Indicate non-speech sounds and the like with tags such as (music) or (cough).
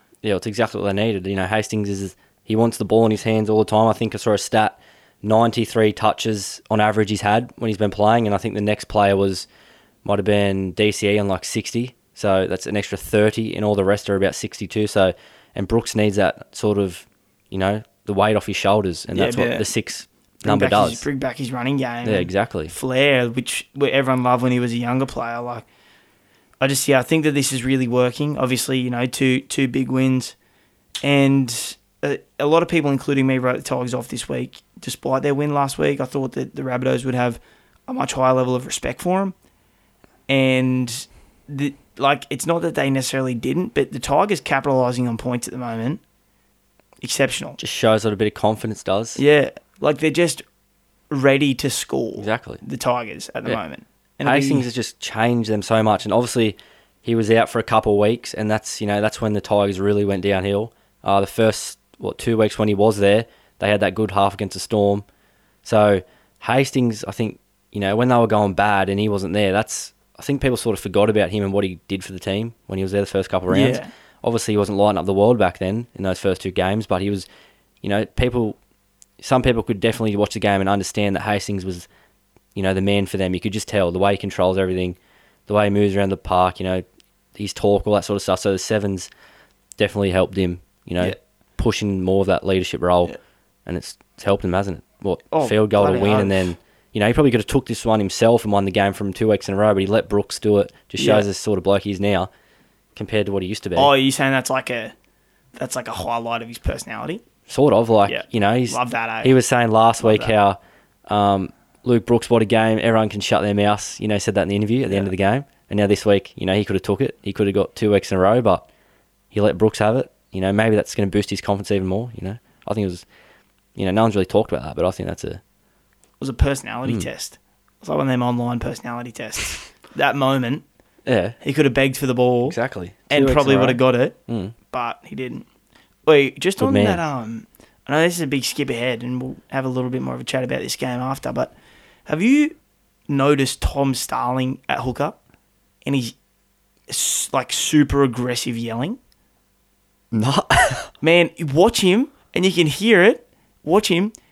Yeah, it's exactly what they needed. You know, Hastings is he wants the ball in his hands all the time. I think I saw a stat: ninety-three touches on average he's had when he's been playing, and I think the next player was might have been DCE on like sixty. So that's an extra thirty, and all the rest are about sixty-two. So, and Brooks needs that sort of, you know, the weight off his shoulders, and Yeah, that's yeah. what the six Bring number back his- does. bring back his running game. Yeah, and- exactly. flair, which what everyone loved when he was a younger player. Like, I just yeah, I think that this is really working. Obviously, you know, two two big wins, and a, a lot of people, including me, wrote the Tigers off this week, despite their win last week. I thought that the Rabbitohs would have a much higher level of respect for him, and the, like it's not that they necessarily didn't, but the Tigers capitalizing on points at the moment, exceptional. Just shows what a bit of confidence does. Yeah, like they're just ready to score Exactly. the Tigers at the Yeah. moment. And it'll be- Hastings has just changed them so much. And obviously, he was out for a couple of weeks, and that's you know that's when the Tigers really went downhill. Uh, the first what two weeks when he was there, they had that good half against the Storm. So Hastings, I think you know when they were going bad and he wasn't there, that's I think people sort of forgot about him and what he did for the team when he was there the first couple of rounds. Yeah. Obviously, he wasn't lighting up the world back then in those first two games, but he was, you know, people. Some people could definitely watch the game and understand that Hastings was you know, the man for them. You could just tell the way he controls everything, the way he moves around the park, you know, his talk, all that sort of stuff. So the sevens definitely helped him, you know, Yeah. pushing more of that leadership role, Yeah. and it's, it's helped him, hasn't it? What Oh, field goal to bloody win, hell. and then you know he probably could have took this one himself and won the game from two weeks in a row, but he let Brooks do it. Just shows Yeah. the sort of bloke he is now compared to what he used to be. Oh, are you saying that's like a that's like a highlight of his personality? sort of like Yeah. you know he's Love that, eh? he was saying last week that. how um, Luke Brooks what a game everyone can shut their mouths you know said that in the interview at the end Yeah. of the game and now this week you know he could have took it he could have got two weeks in a row but he let Brooks have it you know maybe that's going to boost his confidence even more you know I think it was you know no one's really talked about that but I think that's a It was a personality Hmm. test. It was like one of them online personality tests. (laughs) that moment, yeah he could have begged for the ball exactly and probably would have got it, Mm. but he didn't. Wait, just Good on man. that. Um, I know this is a big skip ahead, and we'll have a little bit more of a chat about this game after. But have you noticed Tom Starling at hooker, and he's s- like super aggressive yelling? (laughs) (laughs) not Man, watch him, and you can hear it. Watch him.